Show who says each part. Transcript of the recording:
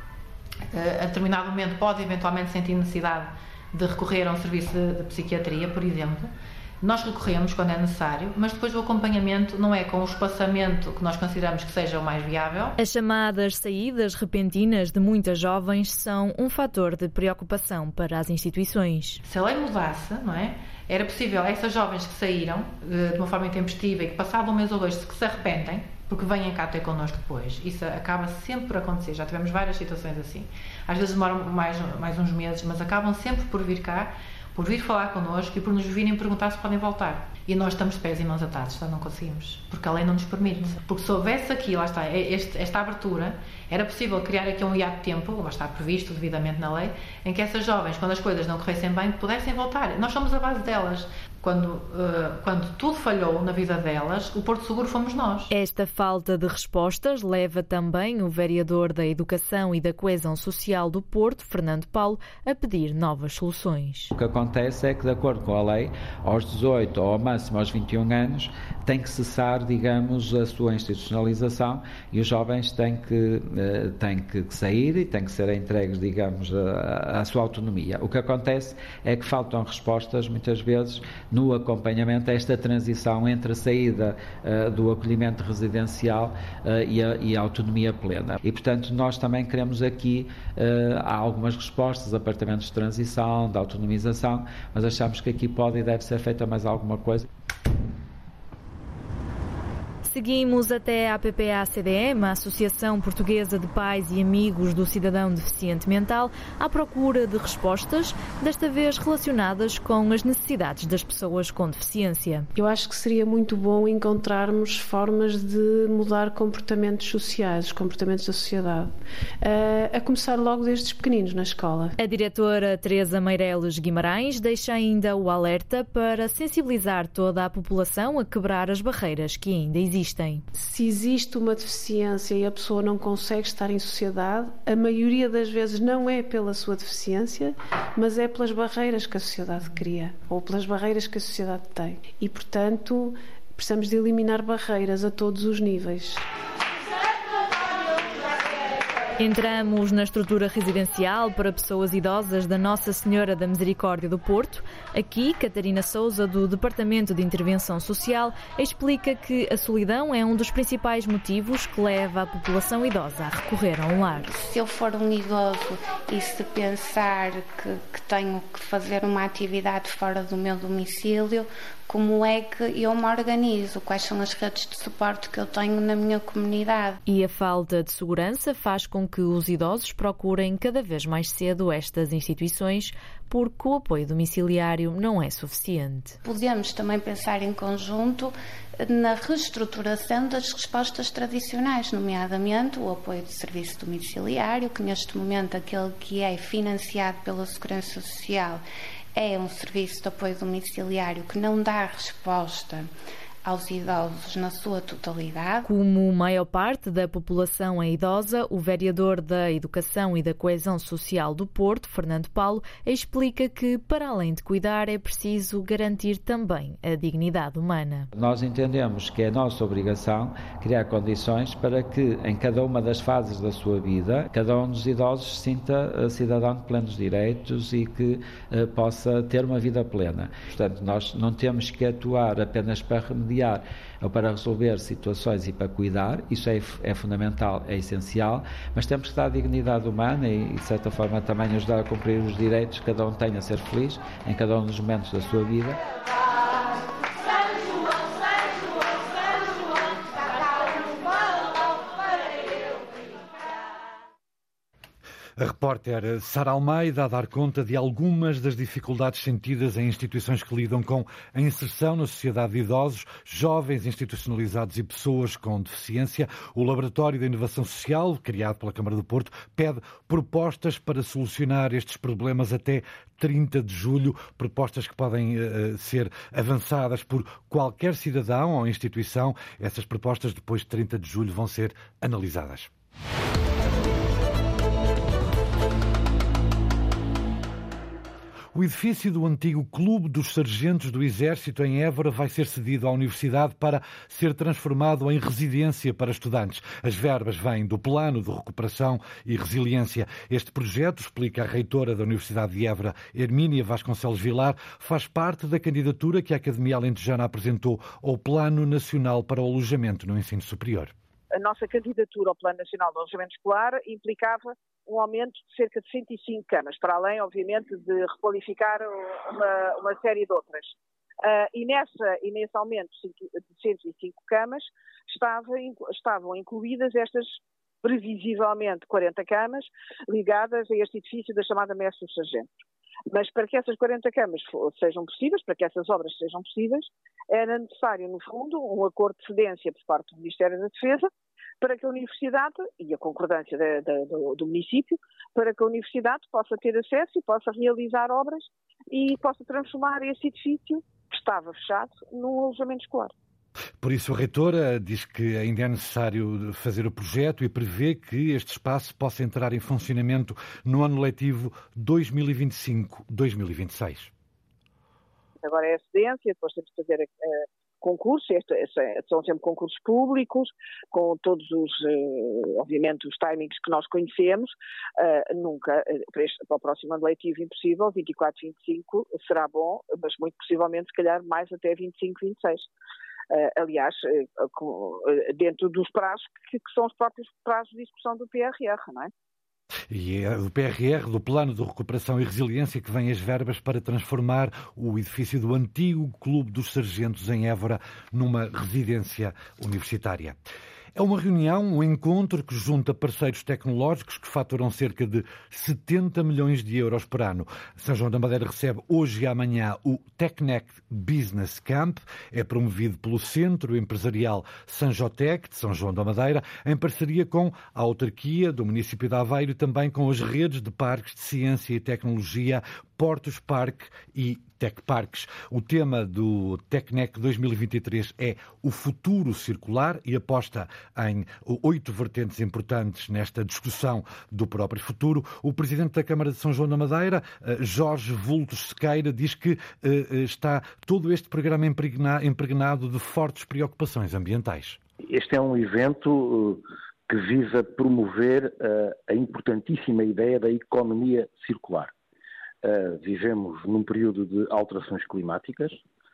Speaker 1: Uh, a determinado momento pode eventualmente sentir necessidade de recorrer a um serviço de, de psiquiatria, por exemplo. Nós recorremos quando é necessário, mas depois o acompanhamento não é com o espaçamento que nós consideramos que seja o mais viável.
Speaker 2: As chamadas saídas repentinas de muitas jovens são um fator de preocupação para as instituições.
Speaker 1: Se a lei mudasse, não é? Era possível essas jovens que saíram eh, de uma forma intempestiva e que passado um mês ou dois que se arrependem, porque vêm cá ter connosco depois. Isso acaba sempre por acontecer. Já tivemos várias situações assim. Às vezes demoram mais, mais uns meses, mas acabam sempre por vir cá por vir falar connosco e por nos virem perguntar se podem voltar. E nós estamos de pés e mãos atados, só não conseguimos, porque a lei não nos permite. Porque se houvesse aqui, lá está, este, esta abertura, era possível criar aqui um hiato de tempo, lá está previsto devidamente na lei, em que essas jovens, quando as coisas não corressem bem, pudessem voltar. Nós somos a base delas quando, uh, quando tudo falhou na vida delas, o Porto Seguro fomos nós.
Speaker 2: Esta falta de respostas leva também o vereador da Educação e da Coesão Social do Porto, Fernando Paulo, a pedir novas soluções.
Speaker 3: O que acontece é que, de acordo com a lei, aos 18 ou ao máximo aos 21 anos, tem que cessar, digamos, a sua institucionalização e os jovens têm que, uh, têm que sair e têm que ser entregues, digamos, à sua autonomia. O que acontece é que faltam respostas, muitas vezes, no acompanhamento a esta transição entre a saída uh, do acolhimento residencial uh, e, a, e, a, autonomia plena. E, portanto, nós também queremos aqui, uh, há algumas respostas, apartamentos de transição, de autonomização, mas achamos que aqui pode e deve ser feita mais alguma coisa.
Speaker 2: Seguimos até a APPA-CDM, a Associação Portuguesa de Pais e Amigos do Cidadão Deficiente Mental, à procura de respostas, desta vez relacionadas com as necessidades das pessoas com deficiência.
Speaker 4: Eu acho que seria muito bom encontrarmos formas de mudar comportamentos sociais, os comportamentos da sociedade, eh, a começar logo desde pequeninos na escola.
Speaker 2: A diretora Teresa Meireles Guimarães deixa ainda o alerta para sensibilizar toda a população a quebrar as barreiras que ainda existem existem?
Speaker 4: Se existe uma deficiência e a pessoa não consegue estar em sociedade, a maioria das vezes não é pela sua deficiência, mas é pelas barreiras que a sociedade cria ou pelas barreiras que a sociedade tem. E, portanto, precisamos de eliminar barreiras a todos os níveis.
Speaker 2: Entramos na estrutura residencial para pessoas idosas da Nossa Senhora da Misericórdia do Porto. Aqui, Catarina Souza, do Departamento de Intervenção Social, explica que a solidão é um dos principais motivos que leva a população idosa a recorrer a um lar.
Speaker 5: Se eu for um idoso e se pensar que, que tenho que fazer uma atividade fora do meu domicílio, como é que eu me organizo, quais são as redes de suporte que eu tenho na minha comunidade.
Speaker 2: E a falta de segurança faz com que os idosos procurem cada vez mais cedo estas instituições porque o apoio domiciliário não é suficiente.
Speaker 5: Podemos também pensar em conjunto na reestruturação das respostas tradicionais, nomeadamente o apoio de serviço domiciliário, que neste momento aquele que é financiado pela Segurança Social é um serviço de apoio domiciliário que não dá resposta aos idosos na sua totalidade.
Speaker 2: Como maior parte da população é idosa, o vereador da Educação e da Coesão Social do Porto, Fernando Paulo, explica que, para além de cuidar, é preciso garantir também a dignidade humana.
Speaker 3: Nós entendemos que é nossa obrigação criar condições para que, em cada uma das fases da sua vida, cada um dos idosos se sinta cidadão de plenos direitos e que uh, possa ter uma vida plena. Portanto, nós não temos que atuar apenas para remediar mediar ou para resolver situações e para cuidar, isso é, é fundamental, é essencial, mas temos que dar dignidade humana e, de certa forma, também ajudar a cumprir os direitos que cada um tem a ser feliz em cada um dos momentos da sua vida.
Speaker 6: A repórter Sara Almeida a dar conta de algumas das dificuldades sentidas em instituições que lidam com a inserção na sociedade de idosos, jovens institucionalizados e pessoas com deficiência. O Laboratório de Inovação Social, criado pela Câmara do Porto, pede propostas para solucionar estes problemas até 30 de julho, propostas que podem uh, ser avançadas por qualquer cidadão ou instituição. Essas propostas, depois de 30 de julho, vão ser analisadas. O edifício do antigo Clube dos Sargentos do Exército em Évora vai ser cedido à Universidade para ser transformado em residência para estudantes. As verbas vêm do Plano de Recuperação e Resiliência. Este projeto, explica a reitora da Universidade de Évora, Hermínia Vasconcelos Vilar, faz parte da candidatura que a Academia Alentejana apresentou ao Plano Nacional para o Alojamento no Ensino Superior
Speaker 7: a nossa candidatura ao Plano Nacional de Alojamento Escolar implicava um aumento de cerca de 105 camas, para além, obviamente, de requalificar uma, uma série de outras. Uh, e, nessa, e nesse aumento de 105 camas estava, estavam incluídas estas previsivelmente 40 camas ligadas a este edifício da chamada Mestre dos Sargentos. Mas para que essas 40 camas sejam possíveis, para que essas obras sejam possíveis, era necessário, no fundo, um acordo de cedência por parte do Ministério da Defesa para que a Universidade, e a concordância de, de, do, do, município, para que a Universidade possa ter acesso e possa realizar obras e possa transformar esse edifício, que estava fechado, num alojamento escolar.
Speaker 6: Por isso, a reitora diz que ainda é necessário fazer o projeto e prevê que este espaço possa entrar em funcionamento no ano letivo 2025-2026.
Speaker 7: Agora é a cedência, depois temos que fazer a, concursos, este, este, são sempre concursos públicos, com todos os, uh, obviamente, os timings que nós conhecemos, uh, nunca, uh, para, este, para, o próximo ano letivo impossível, 24, 25 será bom, mas muito possivelmente, se calhar, mais até 25, 26. aliás, dentro dos prazos que, que, são os próprios prazos de discussão do PRR, não é?
Speaker 6: E é do PRR, do Plano de Recuperação e Resiliência, que vêm as verbas para transformar o edifício do antigo Clube dos Sargentos em Évora numa residência universitária. É uma reunião, um encontro que junta parceiros tecnológicos que faturam cerca de 70 milhões de euros por ano. São João da Madeira recebe hoje e amanhã o TechNet Business Camp. É promovido pelo Centro Empresarial Sanjotec de São João da Madeira, em parceria com a autarquia do município de Aveiro e também com as redes de parques de ciência e tecnologia Portos Parque e Tech Parques. O tema do TecNec 2023 é o futuro circular e aposta em oito vertentes importantes nesta discussão do próprio futuro. O presidente da Câmara de São João da Madeira, eh, Jorge Vultos Sequeira, diz que eh, eh, está todo este programa impregnado de fortes preocupações ambientais.
Speaker 8: Este é um evento que visa promover a importantíssima ideia da economia circular. Uh, vivemos num período de alterações climáticas,